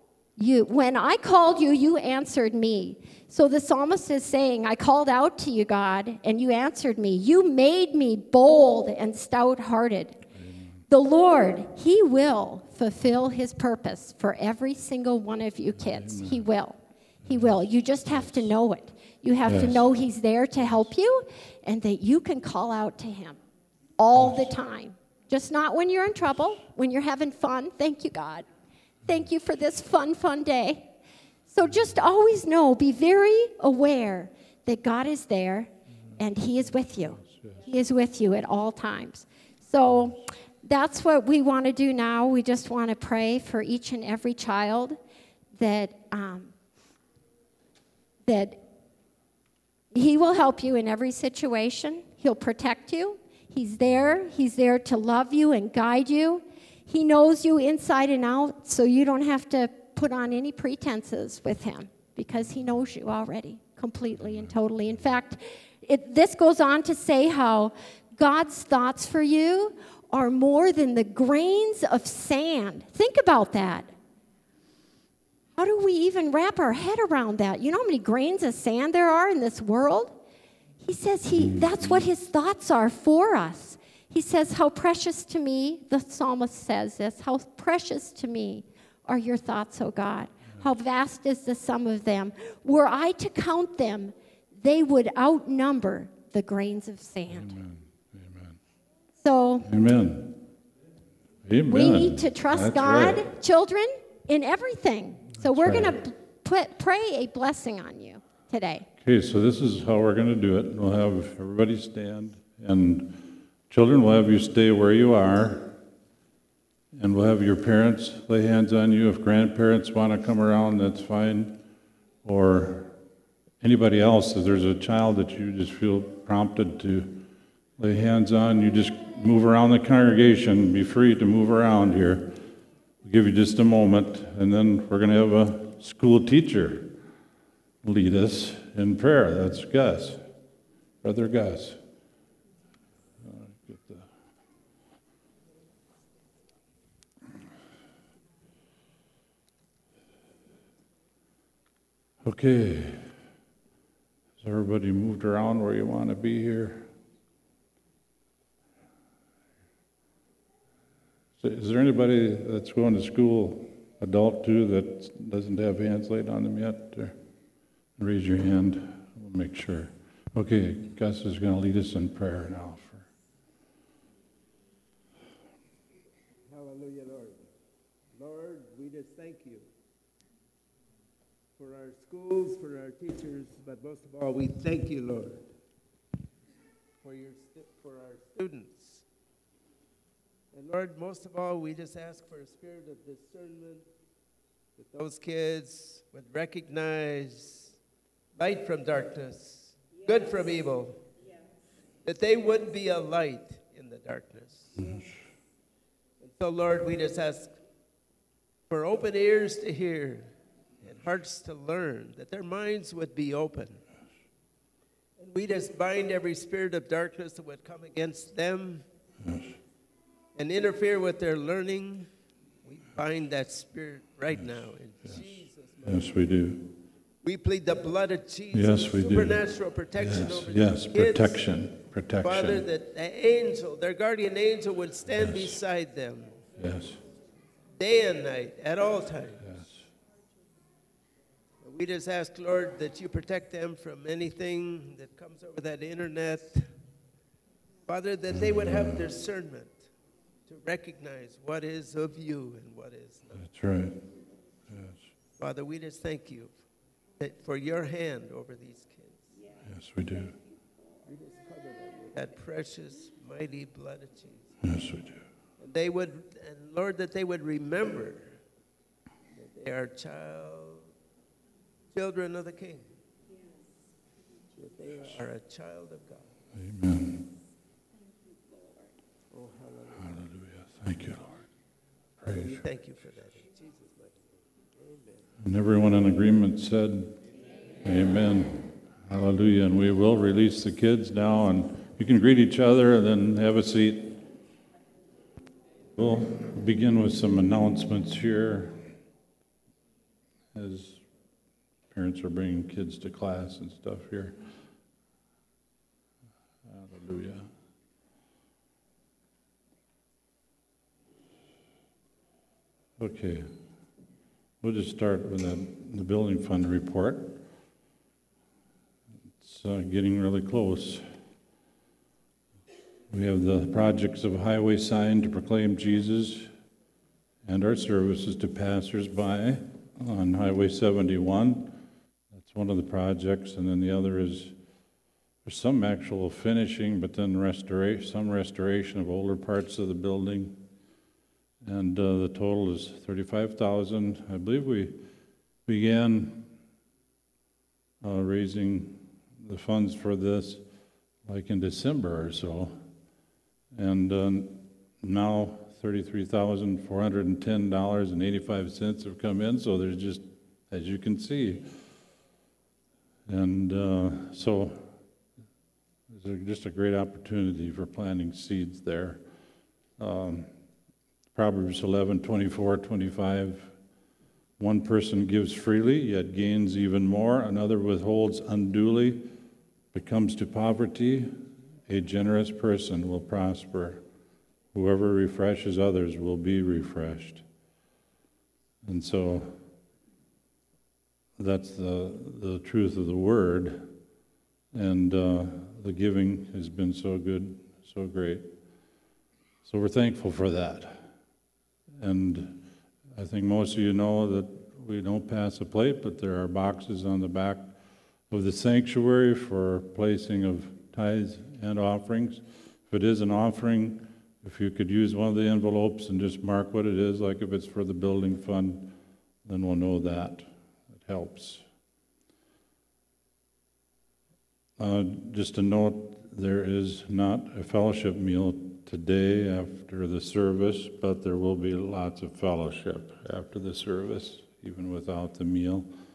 you when i called you you answered me so the psalmist is saying i called out to you god and you answered me you made me bold and stout-hearted the Lord, He will fulfill His purpose for every single one of you kids. He will. He will. You just have to know it. You have to know He's there to help you and that you can call out to Him all the time. Just not when you're in trouble, when you're having fun. Thank you, God. Thank you for this fun, fun day. So just always know, be very aware that God is there and He is with you. He is with you at all times. So that's what we want to do now. We just want to pray for each and every child that um, that He will help you in every situation. He'll protect you. He's there. He's there to love you and guide you. He knows you inside and out, so you don't have to put on any pretenses with Him because He knows you already completely and totally. In fact, it, this goes on to say how God's thoughts for you are more than the grains of sand. Think about that. How do we even wrap our head around that? You know how many grains of sand there are in this world? He says he that's what his thoughts are for us. He says, How precious to me, the psalmist says this, how precious to me are your thoughts, O God. How vast is the sum of them. Were I to count them, they would outnumber the grains of sand. Amen. Amen. So Amen. Amen. we need to trust That's God, right. children, in everything. So we're right. going to put pray a blessing on you today. Okay, so this is how we're going to do it. We'll have everybody stand, and children, we'll have you stay where you are. And we'll have your parents lay hands on you. If grandparents want to come around, that's fine. Or anybody else, if there's a child that you just feel prompted to lay hands on, you just move around the congregation. Be free to move around here. We'll give you just a moment, and then we're going to have a school teacher lead us in prayer. That's Gus, Brother Gus. Uh, get the- Okay. Has everybody moved around where you want to be here? Is there anybody that's going to school, adult too, that doesn't have hands laid on them yet? Or- Raise your hand, we'll make sure. Okay, Gus is going to lead us in prayer now. For Hallelujah, Lord. Lord, we just thank you for our schools, for our teachers, but most of all, we thank you, Lord, for your for our students. And Lord, most of all, we just ask for a spirit of discernment that those kids would recognize light from darkness, good from evil, that they wouldn't be a light in the darkness. And so, Lord, we just ask for open ears to hear hearts to learn, that their minds would be open. And we just bind every spirit of darkness that would come against them and interfere with their learning. We bind that spirit right now in Jesus' name. Yes, we do. We plead the blood of Jesus, Yes, we do. supernatural protection Yes, over yes, kids. protection, Father, that the angel, their guardian angel, would stand beside them Yes, day and night at all times. We just ask, Lord, that you protect them from anything that comes over that internet. Father, that they would have discernment to recognize what is of you and what is not. That's right. Yes, Father, we just thank you for your hand over these kids. yes, we do. We just cover them with that precious, mighty blood of Jesus. Yes, we do. And they would, and Lord, that they would remember that they are child, children of the King. That they are a child of God. Amen. Oh, hallelujah. Hallelujah. Thank you, Lord. Father, we thank you for that in Jesus' mighty name. Amen. And everyone in agreement said, Amen. Hallelujah. And we will release the kids now, and you can greet each other and then have a seat. We'll begin with some announcements here as parents are bringing kids to class and stuff here. Hallelujah. Okay. We'll just start with the, the building fund report. It's uh, getting really close. We have the projects of highway sign to proclaim Jesus and our services to passersby on Highway 71. One of the projects, and then the other is There's some actual finishing, but then restoration, some restoration of older parts of the building. And uh, the total is thirty-five thousand. I believe we began uh, raising the funds for this like in December or so. And uh, now thirty-three thousand four hundred and ten dollars and eighty-five cents have come in, so there's just, as you can see. And uh, so it's just a great opportunity for planting seeds there. Um, Proverbs 11, 24, 25. One person gives freely, yet gains even more. Another withholds unduly, but comes to poverty. A generous person will prosper. Whoever refreshes others will be refreshed. And so that's the, the truth of the word. And uh, the giving has been so good, so great. So we're thankful for that. And I think most of you know that we don't pass a plate, but there are boxes on the back of the sanctuary for placing of tithes and offerings. If it is an offering, if you could use one of the envelopes and just mark what it is, like if it's for the building fund, then we'll know that. Helps. Uh, Just a note, there is not a fellowship meal today after the service, but there will be lots of fellowship after the service, even without the meal.